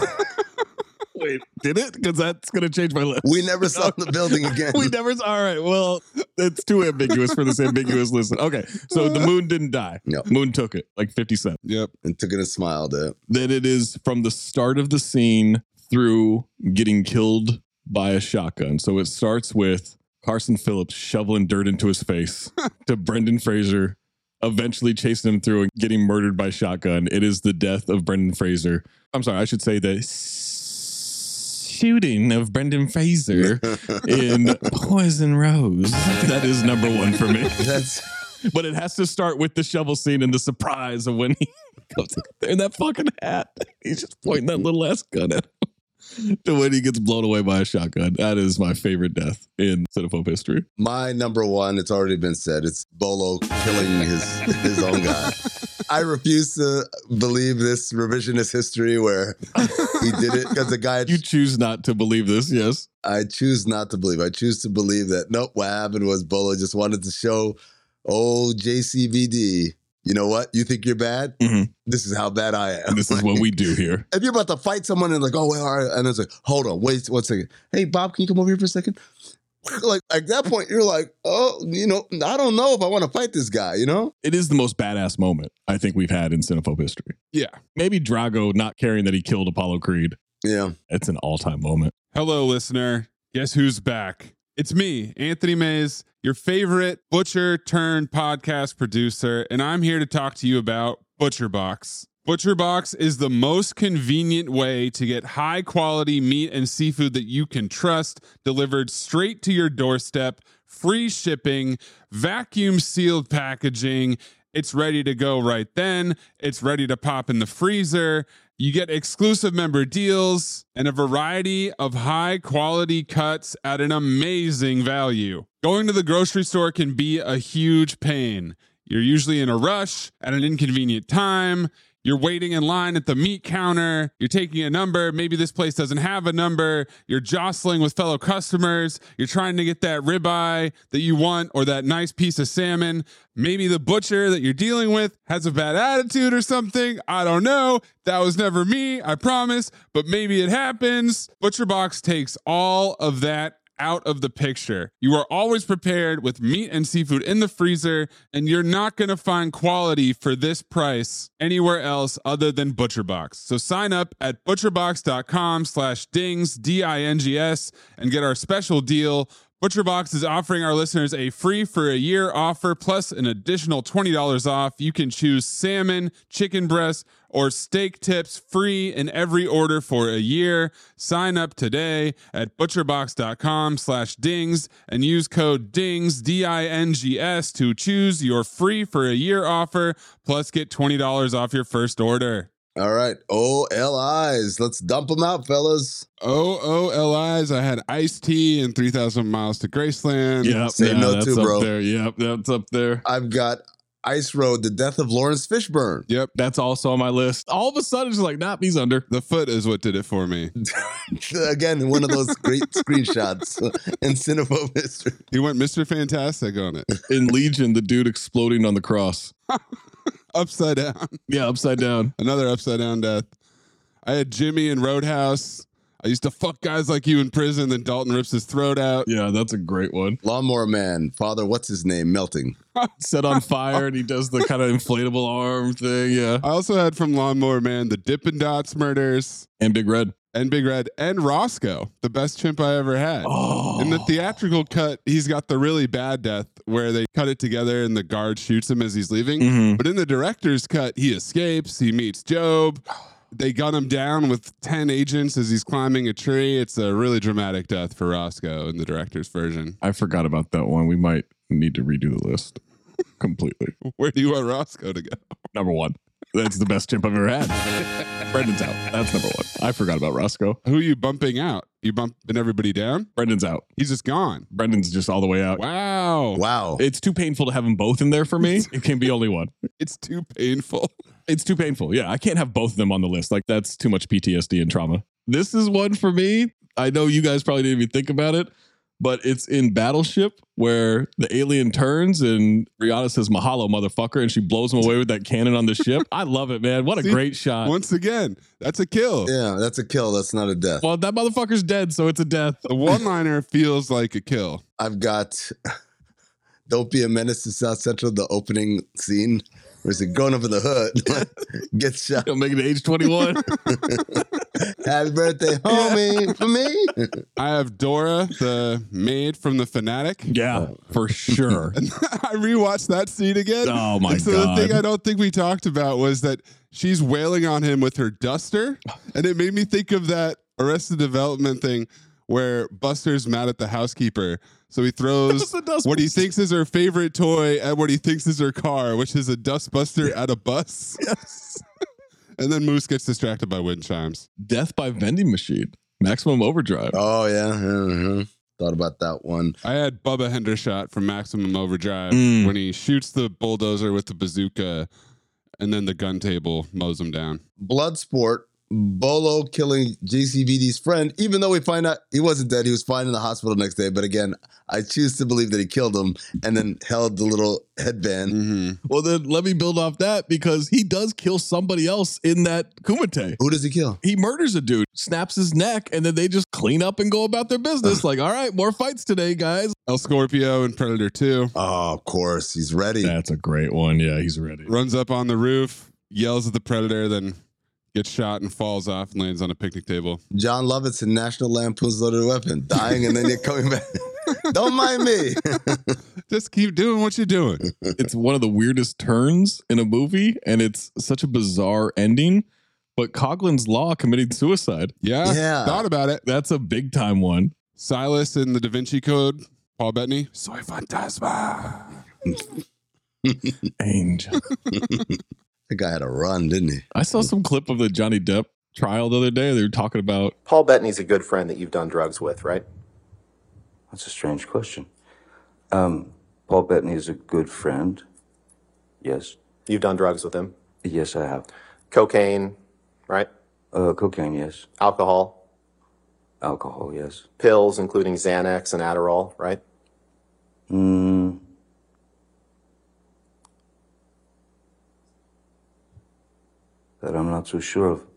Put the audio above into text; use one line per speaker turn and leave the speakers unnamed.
Wait, did it? Because that's going to change my list.
We never saw the building again.
we never. All right. Well, it's too ambiguous for this ambiguous listen. Okay. So the moon didn't die.
No.
Moon took it like 50 cents.
Yep.
and took it and smiled at.
That it is from the start of the scene through getting killed by a shotgun. So it starts with Carson Phillips shoveling dirt into his face to Brendan Fraser, eventually chasing him through and getting murdered by shotgun. It is the death of Brendan Fraser. I'm sorry. I should say the s- shooting of Brendan Fraser in Poison Rose. That is number one for me.
That's
But it has to start with the shovel scene and the surprise of when he comes up there in that fucking hat. He's just pointing that little ass gun at him. To when he gets blown away by a shotgun. That is my favorite death in cinephobe history.
my number one. It's already been said. It's Bolo killing his his own guy. I refuse to believe this revisionist history where he did it because the guy.
You choose not to believe this, yes.
I choose not to believe. I choose to believe that nope. What happened was Bolo just wanted to show oh, old JCVD. You know what? You think you're bad?
Mhm.
This is how bad I am.
And this is what we do here.
if you're about to fight someone and like, oh wait, all right, and it's like, hold on, wait one second. Hey Bob, can you come over here for a second? Like at that point, you're like, oh, you know, I don't know if I want to fight this guy. You know,
It is the most badass moment I think we've had in cinephobe history.
Yeah.
Maybe Drago not caring that he killed Apollo Creed.
yeah.
It's an all time moment.
Hello, listener. Guess who's back? It's me, Anthony Mays, your favorite butcher turned podcast producer, and I'm here to talk to you about ButcherBox. ButcherBox is the most convenient way to get high quality meat and seafood that you can trust delivered straight to your doorstep, free shipping, vacuum sealed packaging. It's ready to go right then. It's ready to pop in the freezer. You get exclusive member deals and a variety of high quality cuts at an amazing value. Going to the grocery store can be a huge pain. You're usually in a rush at an inconvenient time. You're waiting in line at the meat counter. You're taking a number. Maybe this place doesn't have a number. You're jostling with fellow customers. You're trying to get that ribeye that you want or that nice piece of salmon. Maybe the butcher that you're dealing with has a bad attitude or something. I don't know. That was never me, I promise, but maybe it happens. ButcherBox takes all of that out of the picture. You are always prepared with meat and seafood in the freezer, and you're not going to find quality for this price anywhere else other than ButcherBox. So sign up at butcherbox.com slash dings, D-I-N-G-S, and get our special deal. ButcherBox is offering our listeners a free for a year offer plus an additional $20 off. You can choose salmon, chicken breast, or steak tips free in every order for a year. Sign up today at butcherbox.com slash dings and use code DINGS, D-I-N-G-S to choose your free for a year offer plus get $20 off your first order.
All right, OLIs, let's dump them out, fellas.
O-O-L-I's, I had Ice Tea and 3,000 Miles to Graceland.
Yep.
Say no
that's
to,
up
bro.
there. Yep. That's up there.
I've got Ice Road, the death of Lawrence Fishburne.
Yep.
That's also on my list. All of a sudden, it's like, nah, he's under.
The foot is what did it for me.
Again, one of those great screenshots in cinephobe history.
He went Mr. Fantastic on it.
In Legion, the dude exploding on the cross.
upside down.
Yeah, upside down.
Another upside down death. I had Jimmy and Roadhouse. I used to fuck guys like you in prison. Then Dalton rips his throat out.
Yeah, that's a great one.
Lawnmower Man, Father, what's his name? Melting.
Set on fire and he does the kind of inflatable arm thing. Yeah.
I also had from Lawnmower Man the Dippin' Dots murders
And Big Red.
and Big Red and Roscoe, the best chimp I ever had.
Oh.
In the theatrical cut, he's got the really bad death where they cut it together and the guard shoots him as he's leaving.
Mhm.
But in the director's cut, he escapes, he meets Job. They gun him down with 10 agents as he's climbing a tree. It's a really dramatic death for Roscoe in the director's version.
I forgot about that one. We might need to redo the list completely.
Where do you want Roscoe to go?
Number one. That's the best chimp I've ever had. Brendan's out. That's number one. I forgot about Roscoe.
Who are you bumping out? You bumping everybody down?
Brendan's out.
He's just gone.
Brendan's just all the way out.
Wow.
Wow.
It's too painful to have them both in there for me. It can be only one.
It's too painful.
It's too painful. Yeah, I can't have both of them on the list. Like that's too much PTSD and trauma. This is one for me. I know you guys probably didn't even think about it, but it's in Battleship where the alien turns and Rihanna says "Mahalo, motherfucker," and she blows him away with that cannon on the ship. I love it, man. What a
See,
great shot.
Once again, that's a kill.
Yeah, that's a kill. That's not a death.
well, that motherfucker's dead, so it's a death.
The one liner feels like a kill.
I've got Don't Be a Menace to South Central, the opening scene where he's a grown up in the hood gets shot.
He'll make it to age twenty-one.
Happy birthday, homie, for me.
I have Dora, the maid from The Fanatic.
yeah, for sure.
I rewatched that scene again.
Oh, my
And so
God.
the thing I don't think we talked about was that she's wailing on him with her duster, and it made me think of that Arrested Development thing where Buster's mad at the housekeeper, so he
was
throws
the dust
what he thinks is her favorite toy at what he thinks is her car, which is a dustbuster at a bus. Yes. and then Moose gets distracted by wind chimes.
Death by vending machine. Maximum overdrive.
Oh, yeah. mhm. Thought about that one.
I had Bubba Hendershot from Maximum Overdrive
Mm.
when he shoots the bulldozer with the bazooka and then the gun table mows him down.
Bloodsport, Bolo killing JCVD's friend, even though we find out he wasn't dead. He was fine in the hospital next day. But again, I choose to believe that he killed him and then held the little headband.
Well, then let me build off that because he does kill somebody else in that Kumite.
Who does he kill?
He murders a dude, snaps his neck, and then they just clean up and go about their business. Like, all right, more fights today, guys.
El Scorpio in Predator 2
Oh, of course. He's ready.
That's a great one. Yeah, he's ready.
runs up on the roof, yells at the Predator, then gets shot and falls off and lands on a picnic table.
John Lovitz in National Lampoon's Loaded Weapon, dying and then you're coming back. Don't mind me.
Just keep doing what you're doing.
It's one of the weirdest turns in a movie, and it's such a bizarre ending. But Coglin's Law committed suicide.
Yeah.
Yeah.
Thought about it.
That's a big time one.
Silas in the Da Vinci Code, Paul Bettany. Soy fantasma.
Angel.
The guy had a run, didn't he?
I saw some clip of the Johnny Depp trial the other day. They were talking about
Paul Bettany's a good friend that you've done drugs with, right?
That's a strange question. Um, Paul Bettany is a good friend. Yes.
You've done drugs with him.
Yes, I have.
Cocaine, right?
Uh, cocaine, yes.
Alcohol,
Alcohol, yes.
pills, including Xanax and Adderall, right?
Mm. That I'm not so sure of.